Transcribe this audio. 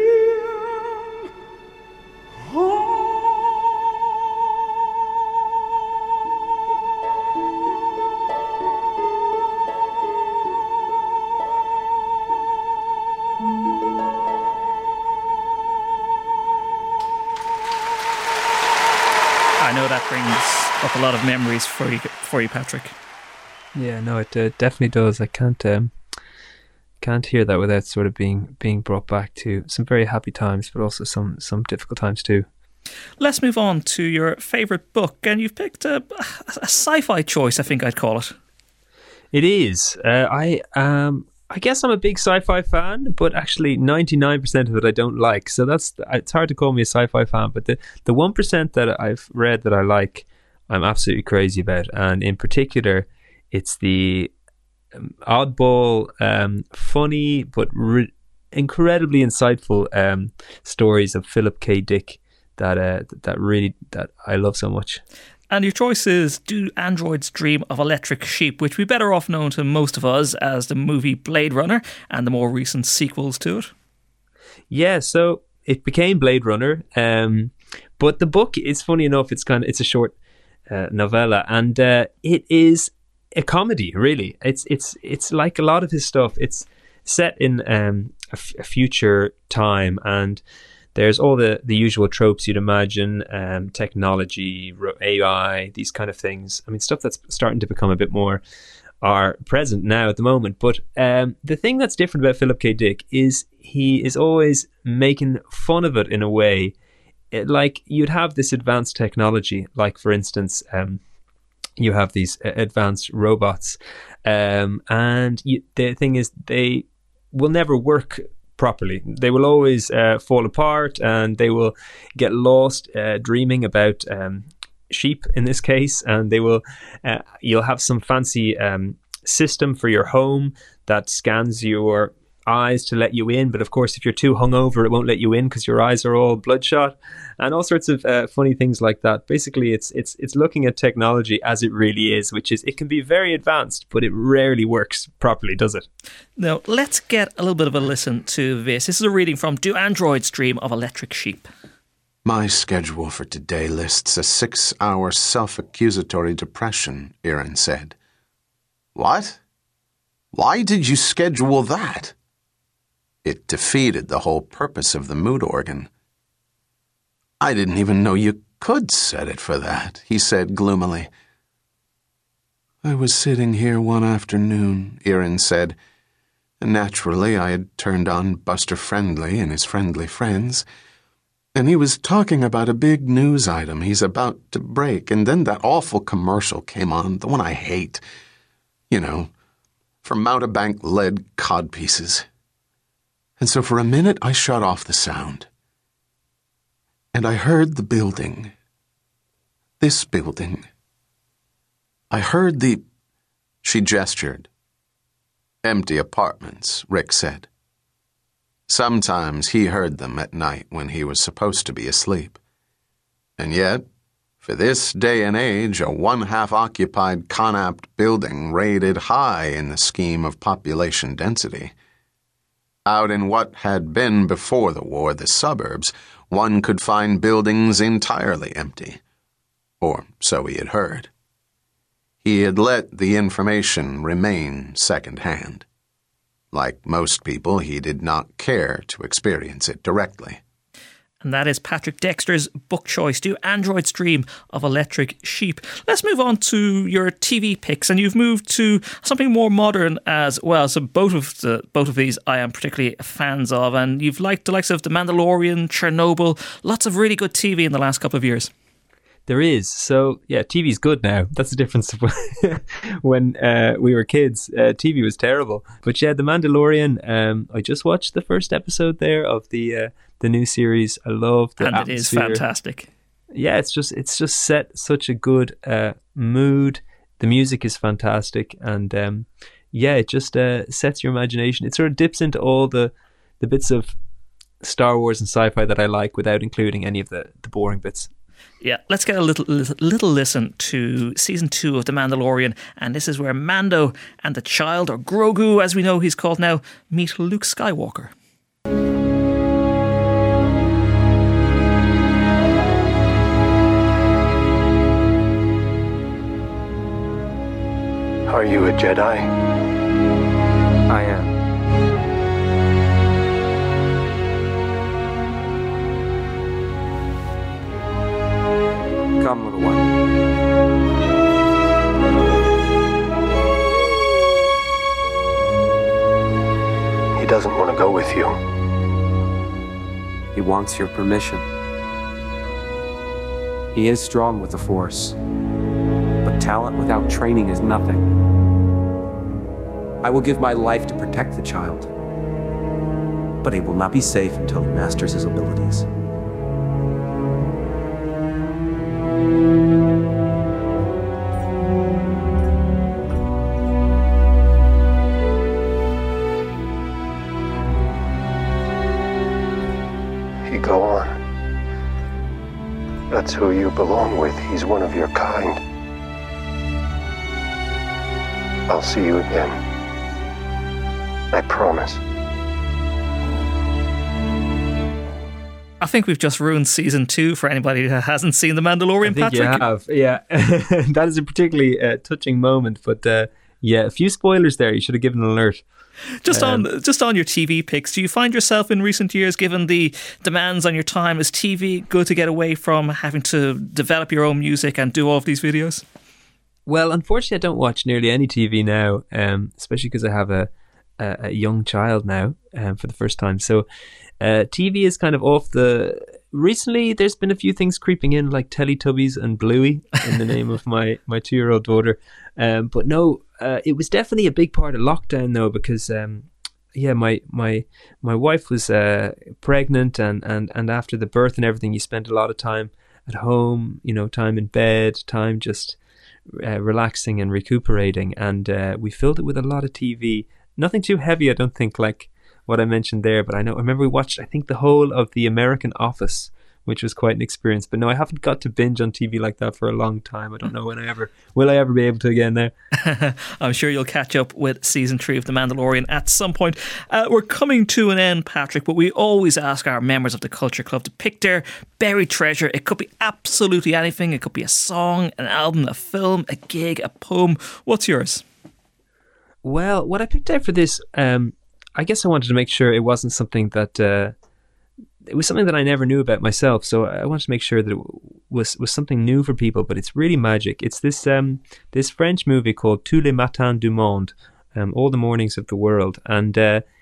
Of memories for you, for you, Patrick. Yeah, no, it uh, definitely does. I can't um, can't hear that without sort of being being brought back to some very happy times, but also some some difficult times too. Let's move on to your favourite book, and you've picked a, a sci-fi choice. I think I'd call it. It is. Uh, I um. I guess I'm a big sci-fi fan, but actually 99% of it I don't like. So that's it's hard to call me a sci-fi fan, but the the 1% that I've read that I like, I'm absolutely crazy about, and in particular, it's the um, oddball, um, funny but re- incredibly insightful um, stories of Philip K. Dick that uh, that really that I love so much. And your choice is Do Androids Dream of Electric Sheep, which be better off known to most of us as the movie Blade Runner and the more recent sequels to it. Yeah, so it became Blade Runner, um, but the book is funny enough. It's kind of it's a short uh, novella, and uh, it is a comedy. Really, it's it's it's like a lot of his stuff. It's set in um, a, f- a future time, and there's all the the usual tropes you'd imagine: um, technology, AI, these kind of things. I mean, stuff that's starting to become a bit more are present now at the moment. But um, the thing that's different about Philip K. Dick is he is always making fun of it in a way. It, like you'd have this advanced technology, like for instance, um, you have these uh, advanced robots, um, and you, the thing is they will never work properly. They will always uh, fall apart, and they will get lost uh, dreaming about um, sheep in this case, and they will. Uh, you'll have some fancy um, system for your home that scans your eyes to let you in, but of course, if you're too hungover, it won't let you in because your eyes are all bloodshot, and all sorts of uh, funny things like that. Basically, it's it's it's looking at technology as it really is, which is it can be very advanced, but it rarely works properly, does it? Now, let's get a little bit of a listen to this. This is a reading from Do Androids Dream of Electric Sheep. My schedule for today lists a six hour self accusatory depression, Iran said. What? Why did you schedule that? It defeated the whole purpose of the mood organ. I didn't even know you could set it for that, he said gloomily. I was sitting here one afternoon, Iran said. Naturally, I had turned on Buster Friendly and his friendly friends, and he was talking about a big news item he's about to break, and then that awful commercial came on, the one I hate. You know, for Mountebank lead codpieces. And so for a minute I shut off the sound. And I heard the building. This building. I heard the. She gestured. Empty apartments, Rick said. Sometimes he heard them at night when he was supposed to be asleep. And yet, for this day and age, a one half occupied Conapt building rated high in the scheme of population density. Out in what had been before the war the suburbs, one could find buildings entirely empty. Or so he had heard. He had let the information remain second hand. Like most people, he did not care to experience it directly. And that is Patrick Dexter's book choice, Do Androids Dream of Electric Sheep. Let's move on to your TV picks, and you've moved to something more modern as well. So both of the both of these I am particularly fans of, and you've liked the likes of The Mandalorian, Chernobyl, lots of really good TV in the last couple of years. There is. So, yeah, TV's good now. That's the difference. when uh, we were kids, uh, TV was terrible. But yeah, The Mandalorian, um, I just watched the first episode there of the uh, the new series. I love the and it is fantastic. Yeah, it's just it's just set such a good uh, mood. The music is fantastic, and um, yeah, it just uh, sets your imagination. It sort of dips into all the the bits of Star Wars and sci-fi that I like without including any of the the boring bits. Yeah, let's get a little, little little listen to season two of The Mandalorian, and this is where Mando and the child, or Grogu as we know he's called now, meet Luke Skywalker. Are you a Jedi? I am. Come, little one. He doesn't want to go with you. He wants your permission. He is strong with the Force, talent without training is nothing. I will give my life to protect the child, but he will not be safe until he masters his abilities. Go on. That's who you belong with. He's one of your kind. I'll see you again. I promise. I think we've just ruined season two for anybody who hasn't seen The Mandalorian, I think Patrick. you have, yeah. that is a particularly uh, touching moment, but uh, yeah, a few spoilers there. You should have given an alert. Just Um, on just on your TV picks, do you find yourself in recent years, given the demands on your time, is TV good to get away from having to develop your own music and do all of these videos? Well, unfortunately, I don't watch nearly any TV now, um, especially because I have a, a, a young child now um, for the first time. So uh, TV is kind of off the. Recently, there's been a few things creeping in, like Teletubbies and Bluey, in the name of my my two year old daughter. Um, but no, uh, it was definitely a big part of lockdown though, because um, yeah, my my my wife was uh, pregnant, and, and and after the birth and everything, you spent a lot of time at home, you know, time in bed, time just uh, relaxing and recuperating, and uh, we filled it with a lot of TV. Nothing too heavy, I don't think, like what I mentioned there. But I know, I remember we watched, I think, the whole of the American Office, which was quite an experience. But no, I haven't got to binge on TV like that for a long time. I don't know when I ever will. I ever be able to again now. I'm sure you'll catch up with season three of The Mandalorian at some point. Uh, we're coming to an end, Patrick, but we always ask our members of the Culture Club to pick their buried treasure. It could be absolutely anything. It could be a song, an album, a film, a gig, a poem. What's yours? Well, what I picked out for this, um, I guess I wanted to make sure it wasn't something that uh, it was something that I never knew about myself. So I wanted to make sure that it was was something new for people. But it's really magic. It's this um, this French movie called Tous les matins du monde, um, all the mornings of the world, and uh,